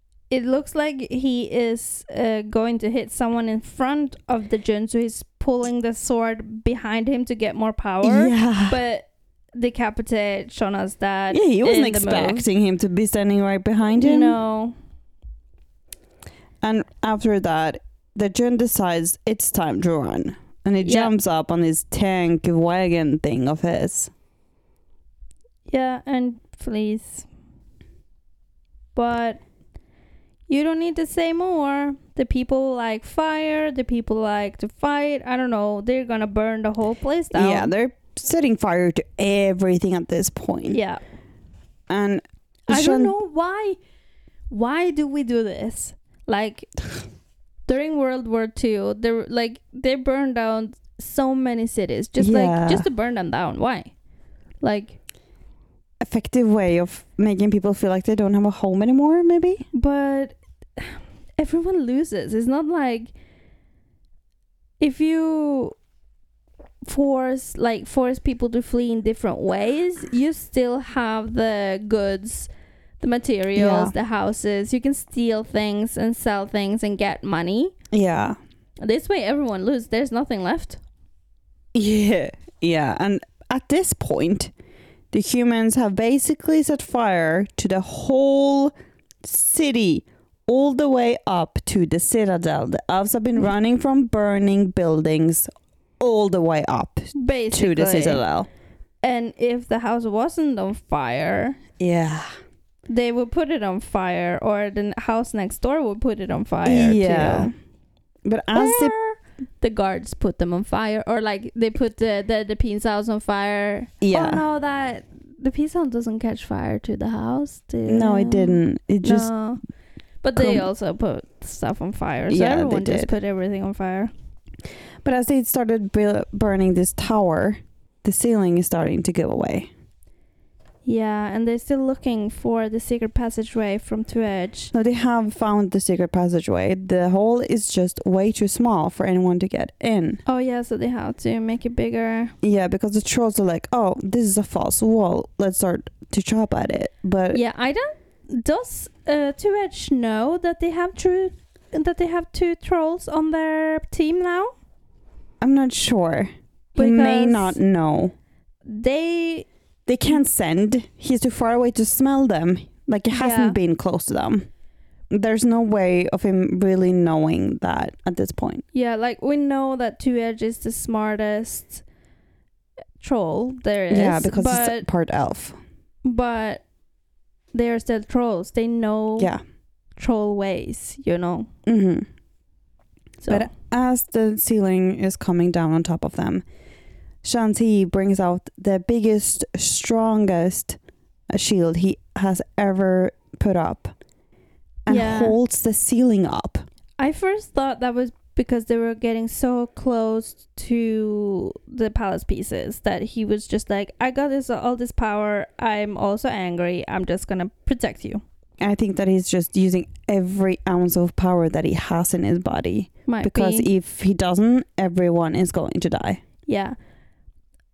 it looks like he is uh, going to hit someone in front of the Jun, so he's pulling the sword behind him to get more power. yeah, But decapitate Shauna's dad. yeah, he wasn't in the move. expecting him to be standing right behind him. No. And after that, the Jun decides it's time to run. And he Yeah. jumps up on his tank wagon thing of his. Yeah, and fleas. But You don't need to say more. The people like fire, the people like to fight. I don't know. They're going to burn the whole place down. Yeah, they're setting fire to everything at this point. Yeah. And I don't Sean- know why. Why do we do this? Like during World War II, they were- like they burned down so many cities just Yeah. like just to burn them down. Why? Like, effective way of making people feel like they don't have a home anymore, maybe? but everyone loses. It's not like if you force like force people to flee in different ways, you still have the goods, the materials, Yeah. the houses. You can steal things and sell things and get money. Yeah. This way, everyone loses. There's nothing left. Yeah. Yeah. And at this point, the humans have basically set fire to the whole city, all the way up to the citadel. The elves have been running from burning buildings all the way up to Basically. the citadel. And if the house wasn't on fire, Yeah. they would put it on fire, or the n- house next door would put it on fire. Yeah. Yeah. But as the the guards put them on fire, or like they put the the, the pin house on fire. yeah. Oh no, that the pin house doesn't catch fire to the house. Dude. no, it didn't. It just no. But they com- also put stuff on fire. So Yeah, they everyone just did. put everything on fire. But as they started bu- burning this tower, the ceiling is starting to give away. Yeah, and they're still looking for the secret passageway from Twitch. Now they have found the secret passageway. The hole is just way too small for anyone to get in. Oh yeah, so they have to make it bigger. Yeah, because the trolls are like, "Oh, this is a false wall. Let's start to chop at it." But Yeah, I don't. Does uh, Two Edge know that they have true that they have two trolls on their team now? I'm not sure. He may Because- not know. They They can't send. He's too far away to smell them. Like he hasn't Yeah. been close to them. There's no way of him really knowing that at this point. yeah, like we know that Two Edge is the smartest troll there is. yeah, because but it's part elf. but they are still trolls. They know Yeah. troll ways, you know. hmm So But uh, as the ceiling is coming down on top of them, Shanti brings out the biggest, strongest uh, shield he has ever put up and Yeah. holds the ceiling up. I first thought that was because they were getting so close to the palace pieces that he was just like, I got this all this power. I'm also angry. I'm just gonna protect you. I think that he's just using every ounce of power that he has in his body Might because be. if he doesn't, everyone is going to die. yeah.